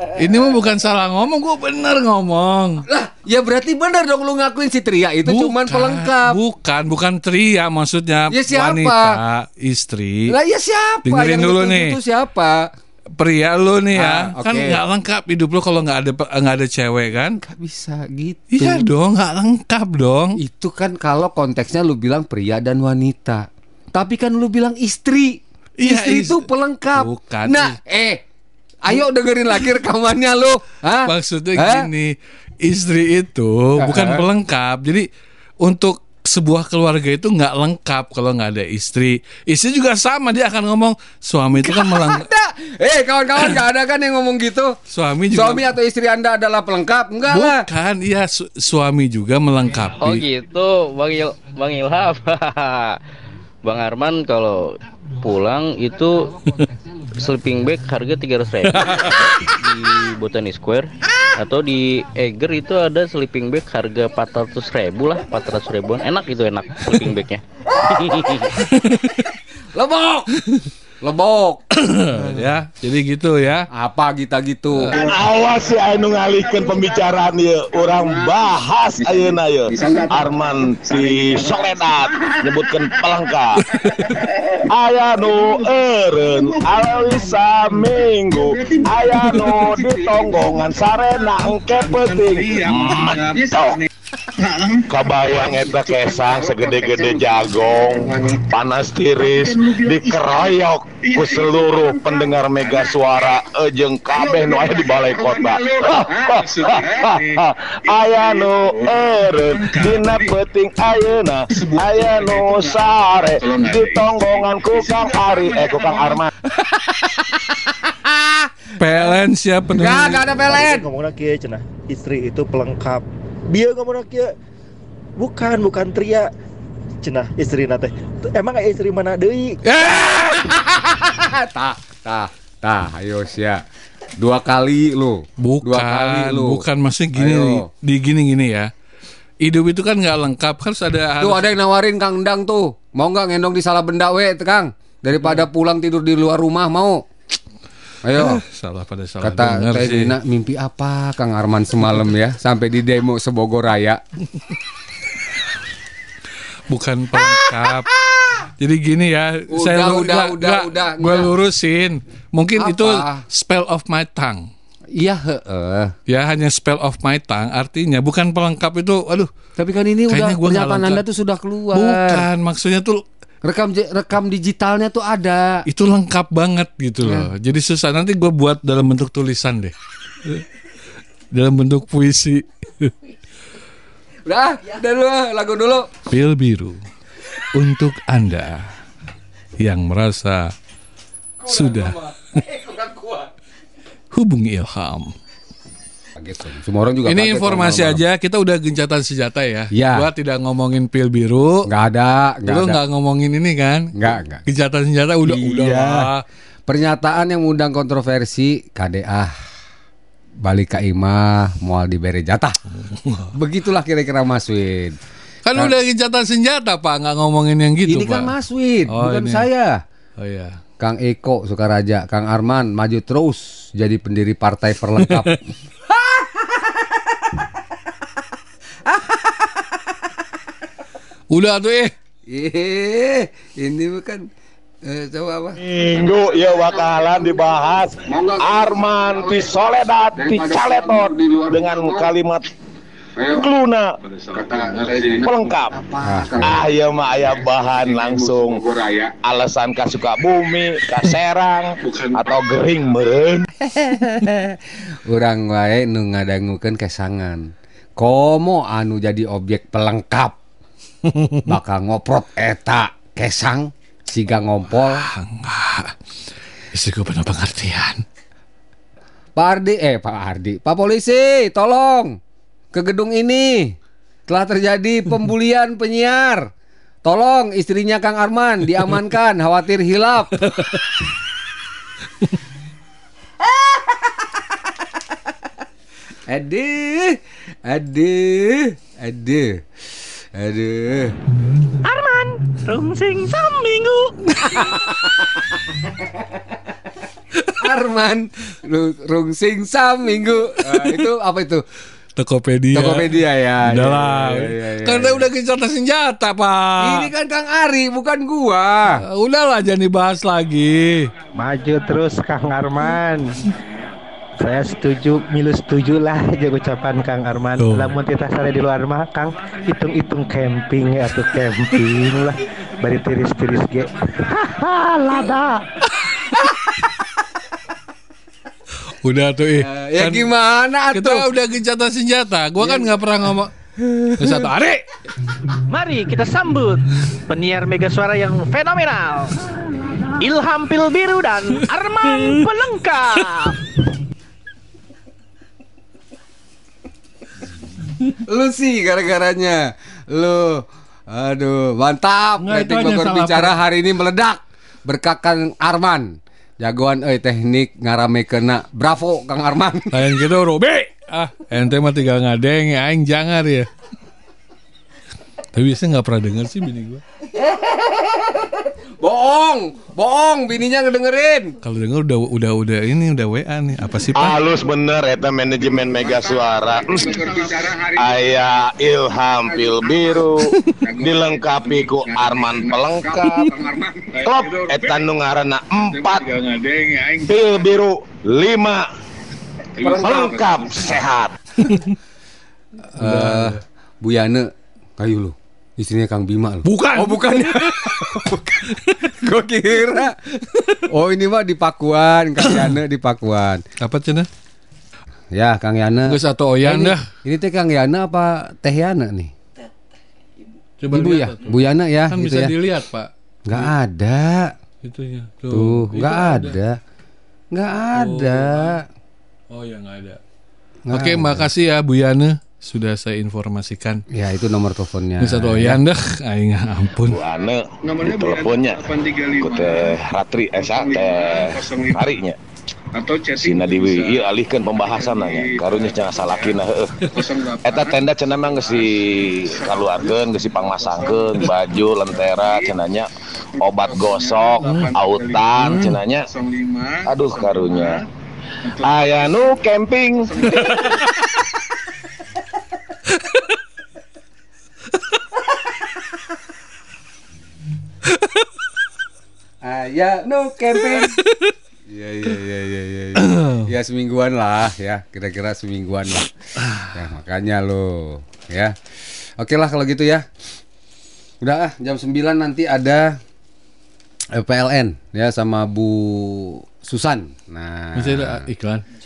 Ini mah bukan salah ngomong, gue bener ngomong. lah ya berarti benar dong lu ngakuin si Tria itu cuman pelengkap Bukan, bukan tria maksudnya Ya, siapa? wanita, istri. lah ya siapa Dengerin yang dulu nih. itu siapa Pria lu nih ya, Ah, kan nggak lengkap hidup lu kalau nggak ada nggak ada cewek kan? Gak bisa gitu Iya dong, nggak lengkap dong. itu kan kalau konteksnya lu bilang pria dan wanita tapi kan lu bilang istri Iya, istri is- itu pelengkap Bukan. nah eh ayo dengerin lagi rekamannya lu Hah? Maksudnya Hah? gini, istri itu bukan pelengkap. Jadi untuk sebuah keluarga itu nggak lengkap kalau nggak ada istri. Istri juga sama dia akan ngomong suami itu kan melengkap. eh kawan-kawan gak ada kan yang ngomong gitu Suami juga suami atau istri anda adalah pelengkap enggak lah bukan, iya su- suami juga melengkapi. Oh gitu, Bang Il Bang Ilham. Bang Arman kalau pulang itu sleeping bag harga 300 ribu. Di Botani Square atau di Eger itu ada sleeping bag harga 400 ribu lah 400 ribuan. Enak itu enak sleeping bagnya. Lebok! Lebok ya, jadi gitu ya. apa kita gitu Awas si anu ngalihkeun pembicaraan ieu. Urang bahas ayeuna ieu. Arman si Soledad nyebutkeun pelengkap. Aya nu eureun alisa minggu. Aya nu di tonggongan sarena engke peuting. Kabayang eta kesang segede-gede jagong panas tiris dikeroyok ku seluruh pendengar mega suara ejeng kabeh nu aya di balai kota. Aya nu eureun dina peuting ayeuna aya nu sare di tonggongan ku Kang Ari eh ku Kang Arman. PLN siap penuh. Gak, gak ada pelet ngomongna kieu cenah istri itu pelengkap bieu ngomongna kieu bukan bukan tria cenah istri teh emang istri mana deui tah tah tah ayo sia dua kali lu Bukan, dua kali lu bukan maksudnya gini Ayo. di gini gini ya. Hidup itu kan nggak lengkap, harus ada Tuh harus- ada yang nawarin Kang Endang tuh. Mau nggak ngendong di salah benda we, Kang? Daripada pulang tidur di luar rumah mau. Ayo. salah pada salah Kata Teh. Dina mimpi apa Kang Arman semalam ya sampai di demo sebogor raya. bukan pelengkap. Jadi gini ya, Udah, saya lu- udah, nggak- udah, udah, Gue lurusin. Mungkin Apa? itu spell of my tongue. Iya, heeh. Ya hanya spell of my tongue artinya bukan pelengkap itu. Aduh, Tapi kan ini udah pernyataan. Anda tuh sudah keluar. bukan maksudnya tuh Rekam rekam digitalnya tuh ada. itu lengkap banget gitu loh. Ya. Jadi susah nanti gue buat dalam bentuk tulisan deh. dalam bentuk puisi. Udah, udah dulu lagu dulu. Pil biru untuk Anda yang merasa sudah hubungi Ilham. Semua orang juga Ini informasi kalau malam-malam. aja, kita udah gencatan senjata ya. Ya. Gua tidak ngomongin pil biru. Nggak ada, nggak Lu nggak ngomongin ini kan? Nggak, nggak. Gencatan senjata udah Iya. udah lah. Pernyataan yang mengundang kontroversi KDA balik ke imah mual diberi jatah. Begitulah kira-kira Mas Win. Kan udah gencatan senjata Pak, nggak ngomongin yang gitu ini Pak. kan Mas Win, Oh, bukan ini. saya. Oh iya. Kang Eko Sukaraja, Kang Arman maju terus jadi pendiri partai perlengkap. Udah tuh eh. Ih, ini bukan eh, coba apa? Minggu ya bakalan dibahas Arman di Soledad di Caletot dengan kalimat Kluna pelengkap. Ah ya mah aya bahan langsung alasan ka suka bumi, ka serang atau gering meren. Urang wae nu ngadangukeun kesangan. Komo anu jadi objek pelengkap. Bakal ngoprot eta kesang siga ngompol. Istri gue penuh pengertian. Pak Ardi, eh Pak Ardi, Pak Polisi, tolong ke gedung ini telah terjadi pembulian penyiar. Tolong istrinya Kang Arman diamankan, khawatir hilap. aduh, aduh, aduh, aduh. Arman, rungsing saminggu. Arman, Ru- rungsing sam minggu. Ah, itu apa itu? Tokopedia. Tokopedia ya. Udah ya, lah. ya, ya, ya, Kan ya. udah gencatan senjata, Pak. Ini kan Kang Ari, bukan gua. Uh, Udahlah jangan dibahas lagi. Maju terus Kang Arman. Saya setuju, milu setuju lah aja ucapan Kang Arman. Tuh. Lamun kita sare di luar mah Kang hitung-hitung camping ya atau camping lah. Bari tiris-tiris ge. Haha, lada. Udah tuh ih. ya Kan gimana Kita tuh? udah gencatan senjata. Gua kan nggak pernah ngomong. Satu Ari. Mari kita sambut penyiar mega suara yang fenomenal. Ilham Pilbiru dan Arman Pelengkap. Lu sih gara-garanya. Lu aduh, mantap. Nggak, Bogor salah bicara hari ini meledak. Berkat Kang Arman. Jagoan euy teknik ngarame kena. Bravo Kang Arman. Lain gitu Robe. Ah, ente mah tinggal ngadeng ya aing jangan ya. Tapi biasanya nggak pernah denger sih bini gua. bohong, bohong bininya ngedengerin. Kalau denger udah udah udah ini udah WA nih. Apa sih, Pak? Halus bener eta manajemen Mega Suara. Aya Ilham Pil Biru dilengkapi ku Arman Pelengkap. Klop eta nu ngaranna 4 Pil Biru 5 Pelengkap sehat. Eh, Bu Yana, kayu lu. Istrinya Kang Bima lu. Bukan. Oh, bukan. Gue kira. Oh, ini mah di Pakuan, Kang Yana di Pakuan. Apa cina? Ya, Kang Yana. Gue satu oyan ini, dah. Ini teh Kang Yana apa Teh Yana nih? Coba Ibu ya, tuh. Bu Yana ya, Kan gitu bisa ya. dilihat, Pak. Nggak ada. Itunya. Tuh, Tuh, itu ada. Nggak ada. Oh ya nggak ada. Nggak Oke, ada. makasih ya Bu Yana sudah saya informasikan. Ya, itu nomor teleponnya. Ini satu oyan dah, aing ampun. Bu Ane teleponnya. ku teh Ratri Esa teh Harinya. Sina di ieu alihkeun pembahasan nanya. karunya cenah salakina heueuh eta tenda cenah mah geus dikaluarkeun geus dipangmasangkeun baju lentera cenanya obat gosok autan cenanya aduh karunya. Aya nu camping Aya no camping. Iya iya iya iya iya. iya. Ya semingguan lah ya, kira-kira semingguan lah. Ya makanya lo ya. Oke lah kalau gitu ya. Udah ah jam 9 nanti ada eh, PLN ya sama Bu Susan. Nah, Masih ada iklan?